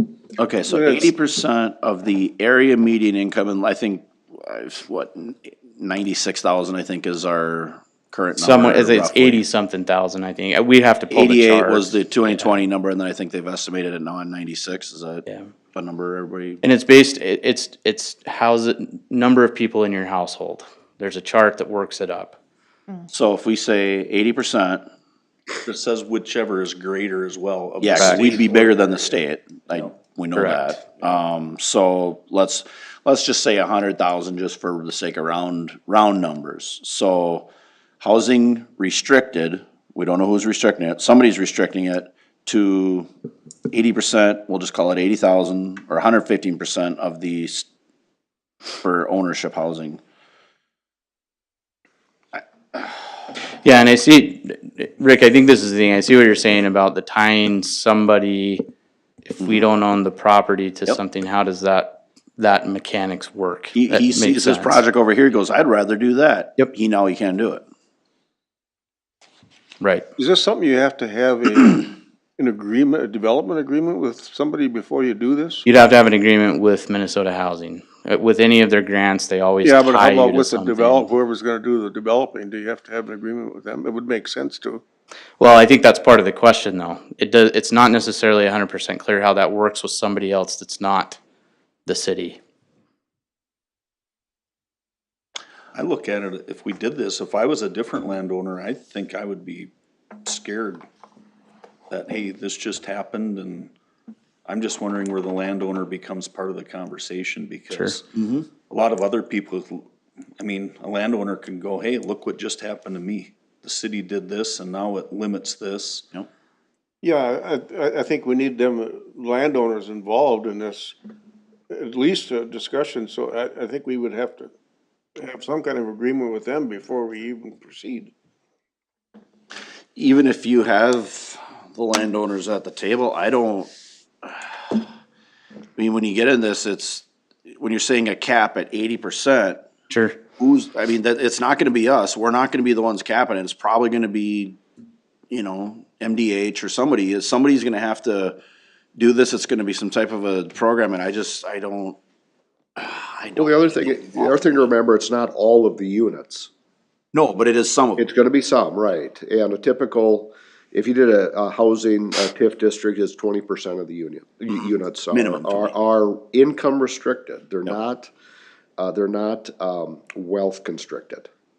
Okay, so Yes. eighty percent of the area median income, and I think, uh, what, ninety-six thousand, I think, is our current number. Someone, it's- it's roughly. eighty something thousand, I think. We'd have to pull the Eighty-eight chart. was the twenty twenty number, and then I think they've estimated it now at ninety-six, is that Yeah. a number everybody? And it's based, it, it's, it's how's it, number of people in your household. There's a chart that works it up. So if we say eighty percent, It says whichever is greater as well. of the yeah, 'cause state. we'd be bigger than the state, I, we know Correct. that. Um, so let's, let's just say a hundred thousand just for the sake of round, round numbers. So housing restricted, we don't know who's restricting it, somebody's restricting it to eighty percent, we'll just call it eighty thousand or hundred fifteen percent of the s- for ownership housing. Yeah, and I see, Rick, I think this is the thing, I see what you're saying about the tying somebody, if we don't own the property to Yep. something, how does that, that mechanics work? He, That he makes sees his sense. project over here, he goes, I'd rather do that. Yep. He, now he can't do it. Right, Is this something you have to have a, an agreement, a development agreement with somebody before you do this? you'd have to have an agreement with Minnesota Housing, Uh, with any of their grants, they always Yeah, but tie how you about to with the something. develop, whoever's gonna do the developing, do you have to have an agreement with them? It would make sense to. Well, I think that's part of the question, though, it does, it's not necessarily hundred percent clear how that works with somebody else that's not the city. I look at it, if we did this, if I was a different landowner, I think I would be scared that, hey, this just happened and I'm just wondering where the landowner becomes part of the conversation because a lot of other people, I mean, a landowner can go, hey, look what just happened to me. The city did this and now it limits this. Yeah, I, I, I think we need them, uh, landowners involved in this, at least a discussion, so I, I think we would have to have some kind of agreement with them before we even proceed. even if you have the landowners at the table, I don't. I mean, when you get in this, it's, when you're saying a cap at eighty percent, Sure, who's, I mean, that, it's not gonna be us, we're not gonna be the ones capping it, it's probably gonna be, you know, MDH or somebody, somebody's gonna have to do this, it's gonna be some type of a program, and I just, I don't, I Well, don't, the other thing, the other thing to remember, it's not all of the units. no, but it is some of it. It's gonna be some, right, and a typical, if you did a, a housing, a TIF district is twenty percent of the union, u- units are. Mm-hmm. Minimum Are, 20. are income restricted, they're not, uh, they're not, um, wealth constricted.